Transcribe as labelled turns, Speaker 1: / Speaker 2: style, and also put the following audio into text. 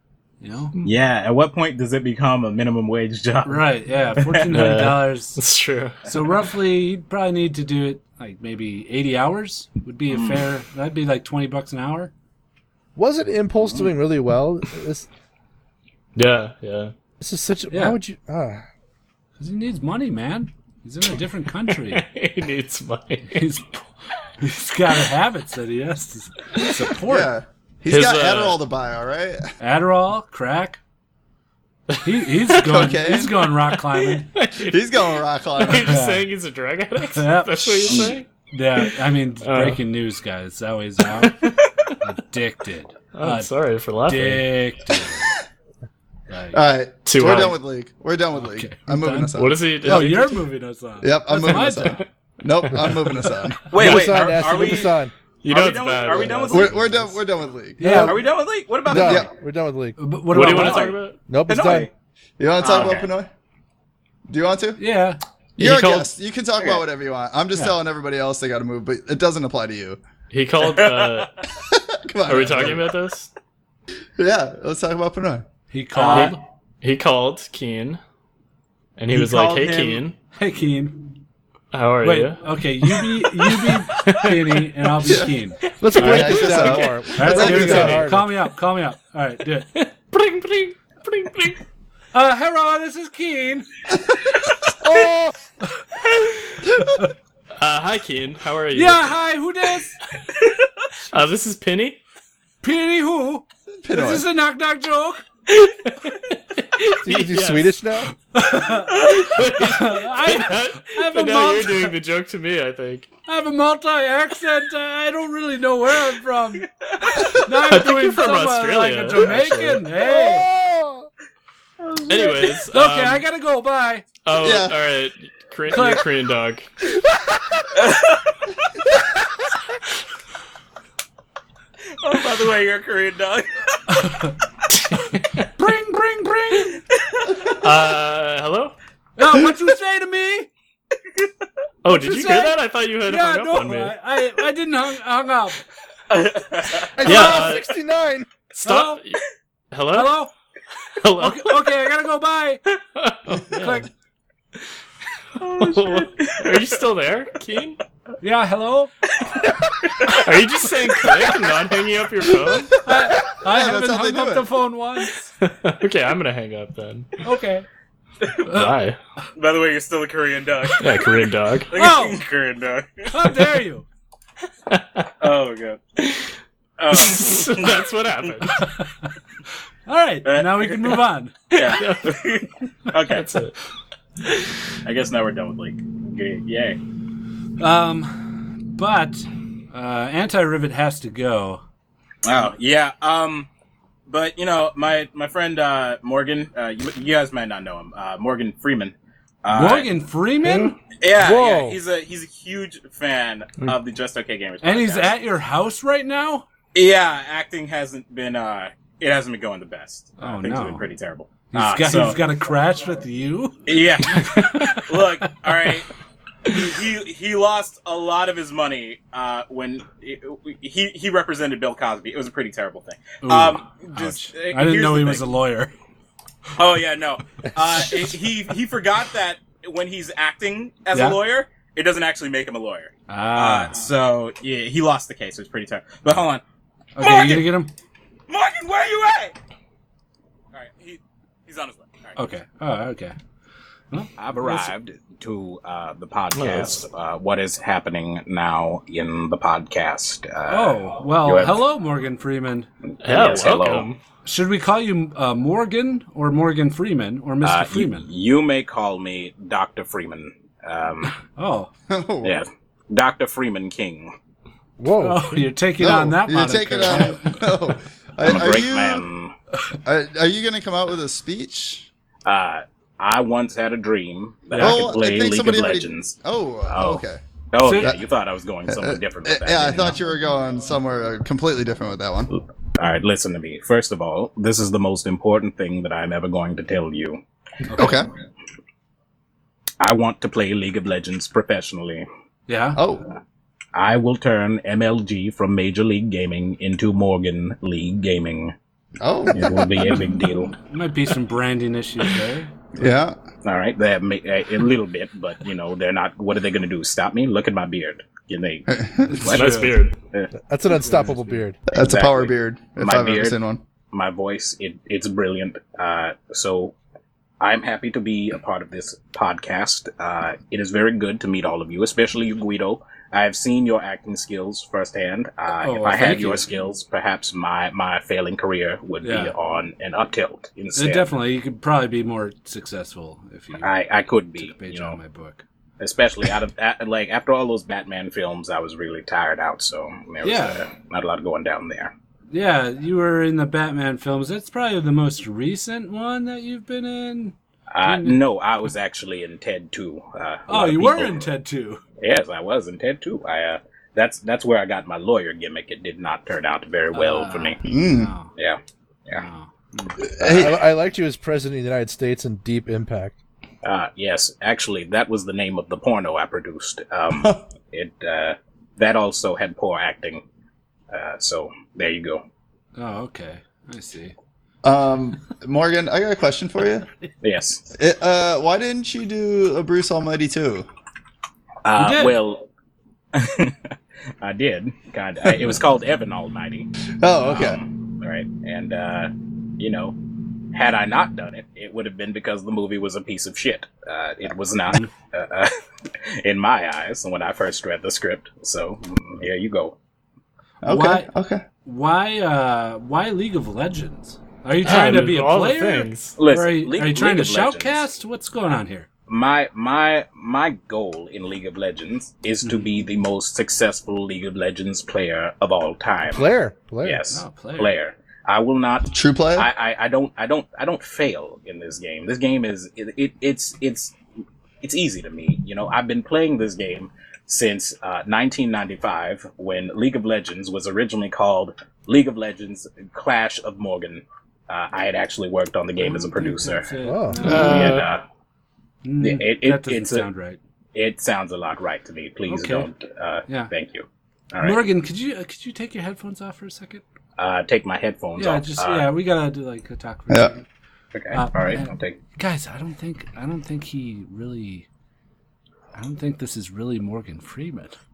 Speaker 1: know.
Speaker 2: Hmm. yeah. At what point does it become a minimum wage job?
Speaker 1: Right. Yeah. Fourteen hundred dollars.
Speaker 3: That's true.
Speaker 1: So roughly, you'd probably need to do it like maybe 80 hours would be a
Speaker 2: Hmm.
Speaker 1: fair. That'd be like 20 bucks an hour.
Speaker 4: Wasn't Impulse doing really well? This,
Speaker 3: Yeah, yeah.
Speaker 4: this is such.
Speaker 1: Yeah.
Speaker 4: Why would you? Uh,
Speaker 1: 'Cause he needs money, man. He's in a different country.
Speaker 3: he needs money.
Speaker 1: he's he's got habits that he has to support.
Speaker 5: Yeah. he's
Speaker 3: His,
Speaker 5: got
Speaker 3: uh,
Speaker 5: Adderall to buy, all right?
Speaker 1: Adderall, crack. He, he's going.
Speaker 5: Cocaine.
Speaker 1: He's going rock climbing.
Speaker 5: He's going rock
Speaker 3: Are you
Speaker 5: climbing.
Speaker 3: just saying he's a drug addict?
Speaker 1: Yep.
Speaker 3: That's what you're saying?
Speaker 1: Yeah, I mean,
Speaker 3: Uh.
Speaker 1: breaking news, guys. That way he's out. Addicted.
Speaker 3: Oh, I'm sorry for laughing.
Speaker 1: Addicted. Like-
Speaker 5: All right.
Speaker 3: Too
Speaker 5: We're
Speaker 3: high.
Speaker 5: done with league. We're done with league.
Speaker 1: Okay.
Speaker 5: I'm moving
Speaker 1: Done.
Speaker 5: us on.
Speaker 3: What is he?
Speaker 1: oh, you're moving us on.
Speaker 5: Yep, I'm moving
Speaker 1: my
Speaker 5: us on.
Speaker 1: turn.
Speaker 5: Nope, I'm moving us on.
Speaker 2: Wait,
Speaker 4: Move us
Speaker 2: wait.
Speaker 4: on,
Speaker 2: Are,
Speaker 4: Nasty,
Speaker 2: are
Speaker 4: move
Speaker 2: we?
Speaker 4: us on.
Speaker 3: you
Speaker 2: Are
Speaker 3: know
Speaker 2: we
Speaker 3: it's
Speaker 2: done with-
Speaker 3: bad.
Speaker 2: are we
Speaker 3: when
Speaker 2: done with
Speaker 3: that's-
Speaker 5: We're, we're done. We're done with league.
Speaker 1: Yeah.
Speaker 2: Are we done with League? What about
Speaker 4: Done.
Speaker 2: the
Speaker 5: Yeah.
Speaker 4: We're done with league.
Speaker 1: But what,
Speaker 3: What do you
Speaker 1: about
Speaker 3: want to
Speaker 1: Pinoy?
Speaker 3: talk about?
Speaker 4: Nope, it's
Speaker 2: Pinoy?
Speaker 4: done.
Speaker 5: You want to talk
Speaker 2: Oh,
Speaker 5: about
Speaker 2: okay.
Speaker 5: Pinoy? Do you want to?
Speaker 1: Yeah.
Speaker 5: You're
Speaker 3: He
Speaker 5: a
Speaker 3: called-
Speaker 5: guest. You can talk about whatever you want. I'm just telling everybody else they got to move, but it doesn't apply to you.
Speaker 3: He called. Uh,
Speaker 5: Come on.
Speaker 3: are we
Speaker 5: man.
Speaker 3: talking about this?
Speaker 5: Yeah, let's talk about Pinoy.
Speaker 1: He
Speaker 2: Uh,
Speaker 1: called.
Speaker 3: Uh, He called Keen, and he,
Speaker 2: He
Speaker 3: was like,
Speaker 2: called
Speaker 3: "Hey,
Speaker 2: him-
Speaker 3: Keen,
Speaker 1: hey, Keen.
Speaker 3: how are
Speaker 1: Wait.
Speaker 3: you?"
Speaker 1: Okay, you be you be Kenny, and I'll be Keen.
Speaker 4: Let's break
Speaker 5: guys,
Speaker 4: this
Speaker 5: that's
Speaker 4: down
Speaker 5: all.
Speaker 1: All
Speaker 4: more. Let's
Speaker 1: right,
Speaker 4: break
Speaker 1: here we
Speaker 4: this down
Speaker 1: go.
Speaker 4: harder.
Speaker 1: Call me up. Call me up. All right, do it.
Speaker 3: Bling, bling, bling, bling.
Speaker 1: Uh, hello, this is Keen.
Speaker 4: Oh!
Speaker 3: Uh, hi, Keen. How are you?
Speaker 1: Yeah, hi. Who this?
Speaker 3: Uh, this is Penny.
Speaker 1: Penny who? Is
Speaker 5: Pinoy.
Speaker 1: this a knock knock joke?
Speaker 4: Is he
Speaker 3: Yes.
Speaker 4: Swedish now?
Speaker 1: I, I have a
Speaker 3: But now you're
Speaker 1: multi,
Speaker 3: doing the joke to me, I think.
Speaker 1: I have a multi accent. I don't really know where I'm from. Now I'm
Speaker 3: I think
Speaker 1: doing
Speaker 3: you're from
Speaker 1: some, uh,
Speaker 3: Australia,
Speaker 1: like a Jamaican.
Speaker 3: actually.
Speaker 1: Hey.
Speaker 2: Oh,
Speaker 3: Anyways,
Speaker 1: Okay,
Speaker 3: um,
Speaker 1: I gotta go. Bye.
Speaker 3: Oh,
Speaker 5: Yeah.
Speaker 3: all right. Korean,
Speaker 1: Click.
Speaker 3: you're Korean dog.
Speaker 2: Oh, by the way, you're a Korean dog.
Speaker 1: Bring, bring, bring.
Speaker 3: Uh, hello.
Speaker 1: Now, what you say to me?
Speaker 3: Oh, did
Speaker 1: you
Speaker 3: you
Speaker 1: say?
Speaker 3: hear that? I thought you had
Speaker 1: Yeah,
Speaker 3: hung up
Speaker 1: no,
Speaker 3: on me.
Speaker 1: I, I, I didn't hung, hung up.
Speaker 4: I
Speaker 3: Yeah,
Speaker 4: got
Speaker 3: uh,
Speaker 4: 69.
Speaker 3: Stop. Hello.
Speaker 1: Hello?
Speaker 3: Hello?
Speaker 1: Okay, okay I gotta go. Bye.
Speaker 3: Oh, man.
Speaker 1: Click.
Speaker 2: Oh,
Speaker 3: Are you still there, Keen?
Speaker 1: Yeah, hello?
Speaker 3: Are you just saying click and not hanging up your phone?
Speaker 1: I, I
Speaker 5: Yeah, that's
Speaker 1: haven't
Speaker 5: how they
Speaker 1: hung
Speaker 5: do
Speaker 1: up
Speaker 5: it.
Speaker 1: the phone Uh, once.
Speaker 3: okay, I'm gonna hang up then.
Speaker 1: Okay.
Speaker 3: Bye.
Speaker 2: By the way, you're still a Korean dog.
Speaker 3: Yeah, Korean dog.
Speaker 1: Oh.
Speaker 2: Korean dog.
Speaker 1: How dare you?
Speaker 2: Oh god. Oh,
Speaker 3: That's what happened.
Speaker 1: All right, now we can move on.
Speaker 2: yeah. okay.
Speaker 3: That's it.
Speaker 2: I guess now we're done with Link. Okay, Yay.
Speaker 1: Um, but uh, Anti Rivet has to go.
Speaker 2: Oh yeah. Um, but you know, my my friend uh, Morgan, uh, you, you guys might not know him. Uh, Morgan Freeman. Uh,
Speaker 1: Morgan Freeman,
Speaker 2: Yeah, yeah.
Speaker 4: Whoa.
Speaker 2: He's a he's a huge fan
Speaker 3: Hmm.
Speaker 2: of the Just Okay Gamers.
Speaker 1: and he's
Speaker 2: podcast.
Speaker 1: at your house right now.
Speaker 2: yeah. Acting hasn't been uh, it hasn't been going the best. Uh,
Speaker 1: Oh,
Speaker 2: things
Speaker 1: no.
Speaker 2: have been pretty terrible.
Speaker 1: He's
Speaker 2: Uh,
Speaker 1: got
Speaker 2: so-
Speaker 1: he's got a crash with you.
Speaker 2: Yeah. Look, all right. He, he he lost a lot of his money uh, when he he represented Bill Cosby. It was a pretty terrible thing.
Speaker 1: Ooh,
Speaker 2: um,
Speaker 1: ouch.
Speaker 2: just, uh,
Speaker 1: I didn't
Speaker 2: here's
Speaker 1: know
Speaker 2: the
Speaker 1: he was a
Speaker 2: thing.
Speaker 1: lawyer.
Speaker 2: Oh yeah, no. Uh, it- he he forgot that when he's acting as
Speaker 1: Yeah.
Speaker 2: a lawyer, it doesn't actually make him a lawyer. Uh,
Speaker 1: Ah,
Speaker 2: so yeah, he lost the case. It was pretty terrible. But hold on,
Speaker 1: okay, you gonna get him?
Speaker 2: Morgan, where you at? All right, he he's on his way. All right.
Speaker 1: Okay. Oh, okay.
Speaker 2: I've arrived to uh, the
Speaker 3: Nice.
Speaker 2: podcast. Uh, what is happening now in the podcast? Uh,
Speaker 1: Oh well,
Speaker 2: you have- uh,
Speaker 1: hello, Morgan Freeman.
Speaker 3: Yeah,
Speaker 2: Yes, hello.
Speaker 3: welcome.
Speaker 1: Should we call you uh, Morgan or Morgan Freeman or Mr.
Speaker 2: uh,
Speaker 1: Freeman?
Speaker 2: y- You, may call me Doctor Freeman. Um,
Speaker 1: oh,
Speaker 5: Oh,
Speaker 2: yeah, Doctor Freeman King.
Speaker 4: Whoa.
Speaker 1: oh, you're taking
Speaker 5: no,
Speaker 1: on that.
Speaker 5: You're
Speaker 1: moniker.
Speaker 5: taking on. No.
Speaker 2: I'm
Speaker 5: Are,
Speaker 2: a
Speaker 5: are
Speaker 2: great
Speaker 5: you,
Speaker 2: man.
Speaker 5: Are, are you going to come out with a speech?
Speaker 2: Uh, I once had a dream that I
Speaker 5: Oh,
Speaker 2: could play
Speaker 5: I think
Speaker 2: League of
Speaker 5: somebody already-
Speaker 2: Legends.
Speaker 5: Oh,
Speaker 2: Oh.
Speaker 5: okay. Uh,
Speaker 2: Oh
Speaker 1: So-
Speaker 2: yeah, you thought I was going somewhere different with that.
Speaker 5: yeah, I
Speaker 2: didn't
Speaker 5: thought you were going somewhere uh, completely different with that one.
Speaker 2: All right, listen to me. First of all, this is the most important thing that I'm ever going to tell you.
Speaker 5: Okay.
Speaker 2: I want to play League of Legends professionally.
Speaker 1: Yeah.
Speaker 5: Oh,
Speaker 2: I will turn MLG from Major League Gaming into Morgan League Gaming.
Speaker 5: oh,
Speaker 2: It will be a big deal.
Speaker 1: Might be some branding issues there.
Speaker 5: yeah.
Speaker 2: All right, they have ma- a, a little bit, but you know they're not. What are they going to do? Stop me? Look at my beard. Can they?
Speaker 3: Nice beard.
Speaker 4: That's an unstoppable beard.
Speaker 5: That's a power
Speaker 2: Exactly.
Speaker 5: beard. If
Speaker 2: My
Speaker 5: I've ever
Speaker 2: beard.
Speaker 5: seen one.
Speaker 2: My voice, it, it's brilliant. Uh, so I'm happy to be a part of this podcast. Uh, it is very good to meet all of you, especially you, Guido. I've seen your acting skills firsthand. Uh,
Speaker 1: Oh,
Speaker 2: if I had
Speaker 1: thank you.
Speaker 2: your skills, perhaps my, my failing career would be
Speaker 1: Yeah.
Speaker 2: on an uptilt
Speaker 1: Uh,
Speaker 2: instead.
Speaker 1: definitely, you could probably be more successful if you
Speaker 2: I, I
Speaker 1: took
Speaker 2: could be,
Speaker 1: a page
Speaker 2: you
Speaker 1: out of
Speaker 2: know,
Speaker 1: my book.
Speaker 2: especially out of a like after all those Batman films, I was really tired out, so there was
Speaker 1: Yeah.
Speaker 2: uh, not a lot going down there.
Speaker 1: Yeah, you were in the Batman films. That's probably the most recent one that you've been in.
Speaker 2: Uh,
Speaker 1: Didn't-
Speaker 2: no, I was actually in Ted too. Uh, a lot
Speaker 1: Oh,
Speaker 2: of
Speaker 1: you were
Speaker 2: people-
Speaker 1: in Ted too.
Speaker 2: Yes, I was in Ted too. I uh, that's that's where I got my lawyer gimmick. It did not turn out very well
Speaker 6: Ah.
Speaker 2: for me.
Speaker 6: Hmm.
Speaker 5: Mm.
Speaker 1: Oh,
Speaker 2: Yeah.
Speaker 1: oh.
Speaker 4: I, I liked you as president of the United States in Deep Impact.
Speaker 2: Uh, yes, actually, that was the name of the porno I produced. Um, it uh, that also had poor acting. Uh, so there you go.
Speaker 1: Oh, okay. I see.
Speaker 5: Um, Morgan, I got a question for you.
Speaker 2: Yes.
Speaker 5: It, uh, why didn't you do a Bruce Almighty too?
Speaker 2: Uh,
Speaker 1: You did.
Speaker 2: Well, I did. God, I, it was called Evan Almighty.
Speaker 5: Oh, okay.
Speaker 2: Um, right. And uh, you know, had I not done it, it would have been because the movie was a piece of shit. Uh, it was not, uh, uh, in my eyes, when I first read the script. So mm, here you go.
Speaker 5: Okay.
Speaker 1: Why-
Speaker 5: Okay.
Speaker 1: why uh why League of Legends? Are you trying to be a
Speaker 3: all the
Speaker 1: player?
Speaker 3: things.
Speaker 1: Or
Speaker 2: Listen,
Speaker 1: are you,
Speaker 2: League-
Speaker 1: are you trying
Speaker 2: League
Speaker 1: to
Speaker 2: of Legends.
Speaker 1: shoutcast? What's going on here?
Speaker 2: My my my goal in League of Legends is to be the most successful League of Legends player of all time.
Speaker 4: Blair, Blair.
Speaker 2: Yes,
Speaker 1: Oh, player.
Speaker 2: player. I will not
Speaker 5: True play?
Speaker 2: I, I, I don't I don't I don't fail in this game. This game is it, it it's it's it's easy to me. You know, I've been playing this game since uh, 1995 when League of Legends was originally called League of Legends Clash of Morgan. Uh, I had actually worked on the game as a producer.
Speaker 4: Oh.
Speaker 2: And, uh,
Speaker 1: Mm,
Speaker 2: it- it-
Speaker 1: that doesn't
Speaker 2: it's a-
Speaker 1: sound right.
Speaker 2: it sounds a lot right to me. Please
Speaker 1: Okay.
Speaker 2: don't. Uh,
Speaker 1: Yeah.
Speaker 2: Thank you. All right.
Speaker 1: Morgan, could you uh, could you take your headphones off for a second?
Speaker 2: Uh, take my headphones
Speaker 1: Yeah,
Speaker 2: off.
Speaker 1: just
Speaker 2: Uh,
Speaker 1: yeah, we gotta do like a talk. For a
Speaker 5: Yeah.
Speaker 1: second.
Speaker 2: Okay.
Speaker 1: Uh,
Speaker 2: All right.
Speaker 1: uh,
Speaker 2: I'll take.
Speaker 1: Guys, I don't think I don't think he really. I don't think this is really Morgan Freeman.